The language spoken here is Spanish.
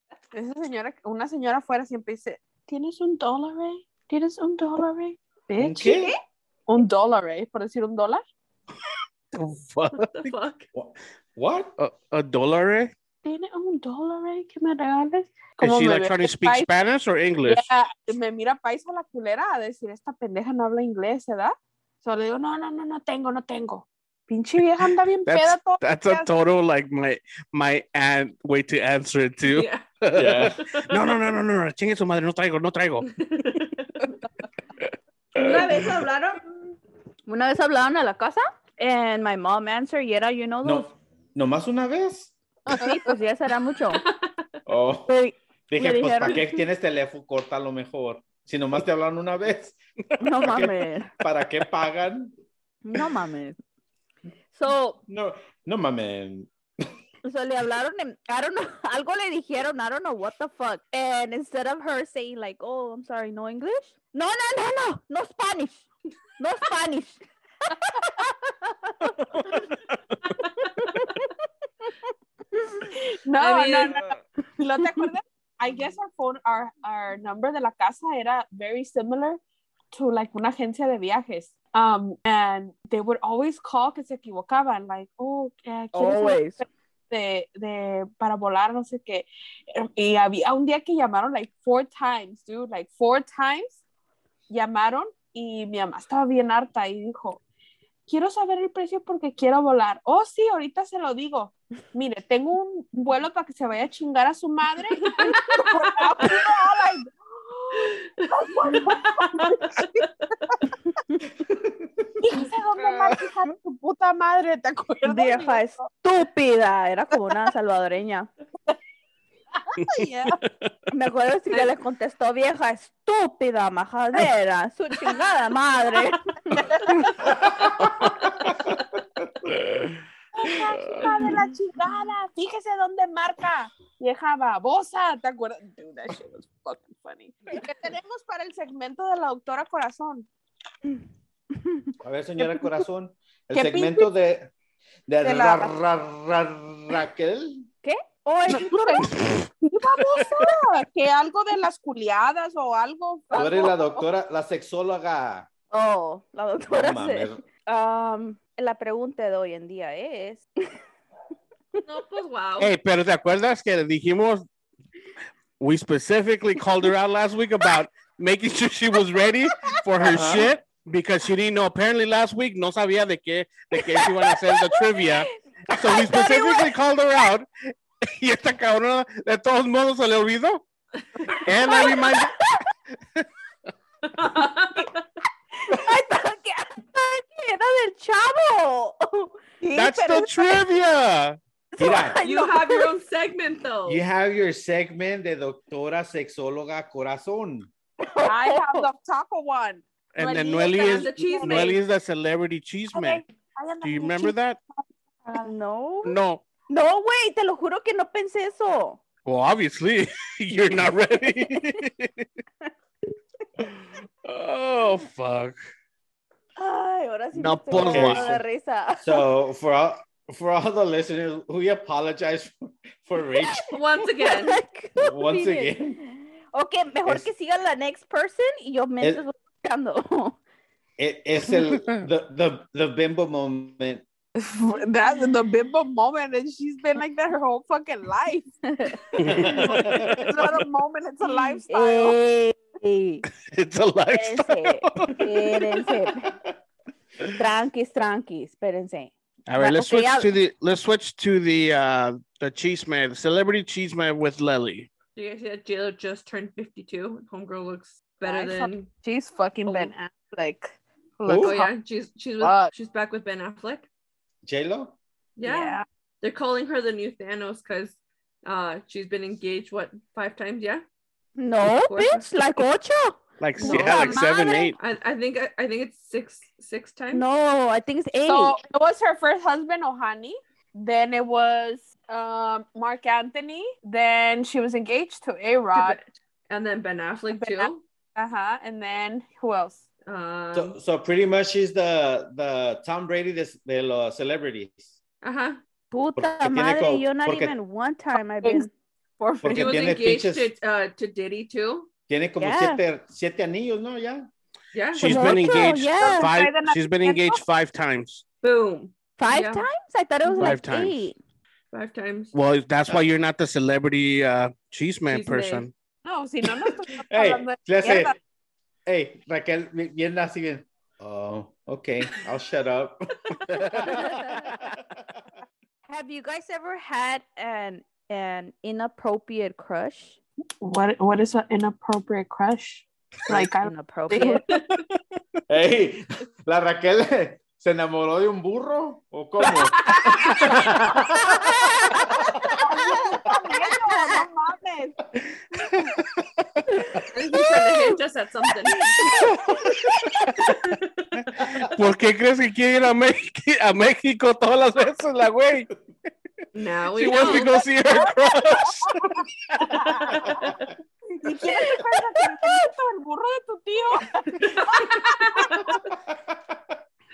Esa señora, una señora afuera siempre dice, ¿tienes un dólar, eh? ¿Tienes un dólar, eh? ¿Un Bitch. ¿Qué? Un dólar, eh? Por decir un dólar. What the fuck? What? A, a dollar? eh? ¿Tiene un dólar, eh? ¿Que me regales? Is Como she me like ve trying to el speak paisa. Spanish or English? Ya, me mira paisa la culera a decir, esta pendeja no habla inglés, ¿verdad? Solo le digo, no, no, no, no tengo, no tengo. Pinche vieja anda bien That's- peda todo. That's a total like my my aunt way to answer it too. Yeah. Yeah. No, no, no, no, no, no. Chingue su madre, no traigo, no traigo. Una vez hablaron, una vez hablaron a la casa, and my mom answered, y era, you know, those- No, nomás una vez. sí, pues ya será mucho. Oh, Pero Dije, Le pues, ¿para qué dijeron- tienes teléfono? Corta lo mejor. Si nomás te hablan una vez, No mames. ¿para qué pagan? No mames. So, No, no mames. so le hablaron, en- I don't know, algo le dijeron, I don't know what the fuck. And instead of her saying like, oh, I'm sorry, no English. No, no, no, no, no Spanish. No Spanish. No, I mean, no, no, no. ¿No te acuerdas? I guess our phone, our, our number de la casa era very similar to like una agencia de viajes. Um, and they would always call que se equivocaban, like, oh, eh, ¿quieres saber de, de para volar, no sé qué. Y había un día que llamaron like four times, dude, like four times llamaron y mi mamá estaba bien harta y dijo, quiero saber el precio porque quiero volar. Oh, sí, ahorita se lo digo. Mire, tengo un vuelo para que se vaya a chingar a su madre. Fíjese dónde más hija de tu puta madre, ¿te acuerdas? Vieja estúpida, era como una salvadoreña. Yeah. Me acuerdo si le contestó vieja estúpida, majadera, su chingada madre. Marca, hija de la chingada, fíjese dónde marca, vieja babosa, ¿te acuerdas? Dude, that shit was fucking funny. ¿Y qué tenemos para el segmento de la doctora Corazón? A ver, señora Corazón, el qué segmento de, de, de la- Ra- Ra- Ra- Raquel. Oye, Babosa, que algo de las culiadas o algo. Tú eres la doctora, la sexóloga. oh, la doctora No se- mames. Am, la pregunta de hoy en día es, No, pues wow. Eh, Hey, pero ¿te acuerdas que dijimos? We specifically called her out last week about making sure she was ready for her Ajá. shit because she didn't know. Apparently, last week no sabía de qué de qué she wanna hacer the trivia. So we specifically called her out. Y esta cabrona de todos modos se le olvidó. And I reminded, ¡Ay, ¿para qué? ¿Para qué? era del chavo. that's the trivia. Mira, Ay, you no. have your own segment though. you have your segment de doctora sexóloga Corazón. I have the taco one. And then Noelita Noeli and is the cheese man. Noeli is the celebrity cheese man. Do you remember that? ah, No. No. No, güey, te lo juro que no pensé eso. Well, obviously, you're not ready. oh, fuck. Ay, ahora sí me No, estoy pues, muriendo guau. de risa. So, for all, for all the listeners, we apologize for, for Rachel Once again. once Miren. again. Ok, mejor Es- que siga la next person y yo me Es- estoy buscando. E- es el the, the, the bimbo moment. That's the bimbo moment, and she's been like that her whole fucking life. Oh, It's not a moment, it's a lifestyle. Ey, ey, It's a lifestyle. espérense, espérense. Tranquis, tranquis, espérense. All right, let's switch Okay, to the let's switch to the uh the cheese man, the celebrity cheese man with Lely. Do you guys see that J-Lo just turned 52? Homegirl looks better Nice. than She's fucking Ben Affleck. Ooh. Oh yeah, she's she's with, Fuck. she's back with Ben Affleck. J-Lo? Yeah. They're calling her the new Thanos because uh she's been engaged what five times, yeah? No, Fuerte. bitch, like ocho. Like No. yeah, like Puta seven, madre. eight. I, I think I, I think it's six six times. No, I think it's eight. So it was her first husband, Ohani. Then it was um, Mark Anthony. Then she was engaged to A To Rod. Ben- And then Ben Affleck Ben too. Uh huh. And then who else? Um, So, so pretty much she's the, the Tom Brady de, de los celebrities. uh-huh. Puta porque tiene madre, co- yo not porque- even one time I've been. Por Porque She was tiene engaged pinches- to, uh, to Diddy too. Tiene como Yeah. siete, siete anillos, ¿no? Ya. Yeah. She's Como been ocho, engaged yeah. five. By the She's been nacimiento. engaged five times. Boom. Five Yeah. times? I thought it was Five like times. eight. Five times. Well, that's why you're not the celebrity uh cheese man Cheese man. person. No, si no, no estoy Hey, hablando de le hace, mierda. hey, Raquel, bien- bien así bien. Oh, okay, I'll shut up. Have you guys ever had an an inappropriate crush? What, what is an inappropriate crush? Like, I, inappropriate. Hey, la Raquel se enamoró de un burro o cómo? no mames. I think he's trying to hint us at something. ¿Por qué crees que quiere ir a, Mex- a México todas las veces, la güey? Now we She wants to Oh, know. go see her crush. Ni siquiera te pasa que te meto el burro de tu tío.